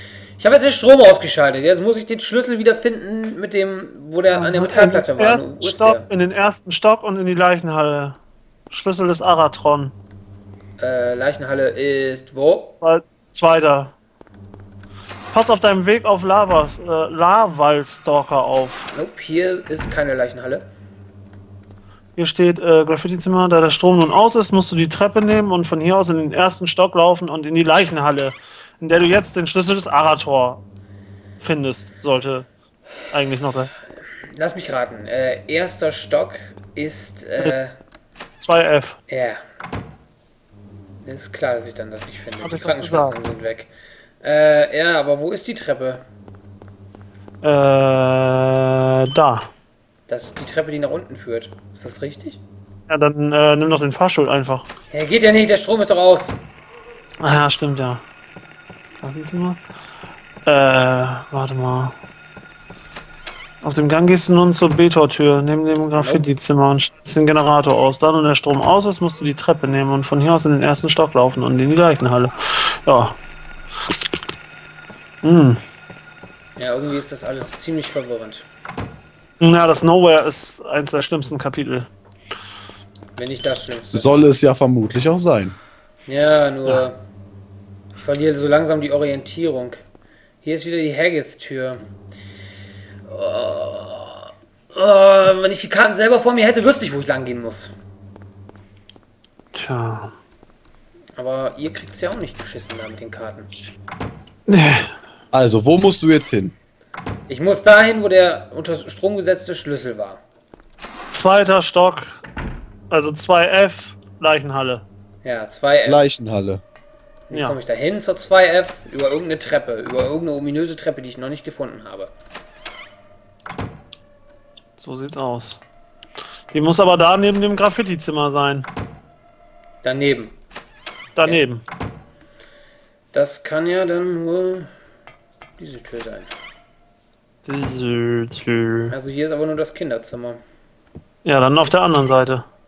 Ich habe jetzt den Strom ausgeschaltet. Jetzt muss ich den Schlüssel wieder finden mit dem, wo der an der Metallplatte war. Wo ist Stock, der? in den ersten Stock und in die Leichenhalle. Schlüssel des Aratron. Äh, Leichenhalle ist wo? Zwei- Zweiter. Pass auf deinem Weg auf Lava, äh, Laval-Stalker auf. Nope, hier ist keine Leichenhalle. Hier steht äh, Graffiti-Zimmer. Da der Strom nun aus ist, musst du die Treppe nehmen und von hier aus in den ersten Stock laufen und in die Leichenhalle, in der du jetzt den Schlüssel des Arator findest. Sollte eigentlich noch der Lass mich raten. Äh, erster Stock ist, äh, 2F. ja. Ist klar, dass ich dann das nicht finde. Hab Die Krankenschwestern sind weg. Äh, ja, aber wo ist die Treppe? Äh, da. Das ist die Treppe, die nach unten führt. Ist das richtig? Ja, dann äh, nimm doch den Fahrstuhl einfach. Ja, geht ja nicht, der Strom ist doch aus. Ah ja, stimmt, ja. Klassenzimmer. Äh, warte mal. Auf dem Gang gehst du nun zur Betor-Tür, neben dem Graffiti-Zimmer und stellst den Generator aus. Dann, wenn der Strom aus ist, musst du die Treppe nehmen und von hier aus in den ersten Stock laufen und in die Leichenhalle. Ja. Hm. Ja, irgendwie ist das alles ziemlich verwirrend. Ja, das Nowhere ist eins der schlimmsten Kapitel. Wenn nicht das Schlimmste. Soll es ja vermutlich auch sein. Ja, nur. Ich verliere so langsam die Orientierung. Hier ist wieder die Haggith-Tür. Oh. Oh, wenn ich die Karten selber vor mir hätte, wüsste ich, wo ich lang gehen muss. Tja. Aber ihr kriegt es ja auch nicht geschissen da mit den Karten. Also, wo musst du jetzt hin? Ich muss dahin, wo der unter Strom gesetzte Schlüssel war. Zweiter Stock, also 2F, Leichenhalle. Ja, 2F. Leichenhalle. Wie Ja. komme ich da hin zur 2F? Über irgendeine Treppe. Über irgendeine ominöse Treppe, die ich noch nicht gefunden habe. So sieht's aus. Die muss aber da neben dem Graffiti-Zimmer sein. Daneben. Daneben. Das kann ja dann nur diese Tür sein. Diese Tür. Also hier ist aber nur das Kinderzimmer. Ja, dann auf der anderen Seite.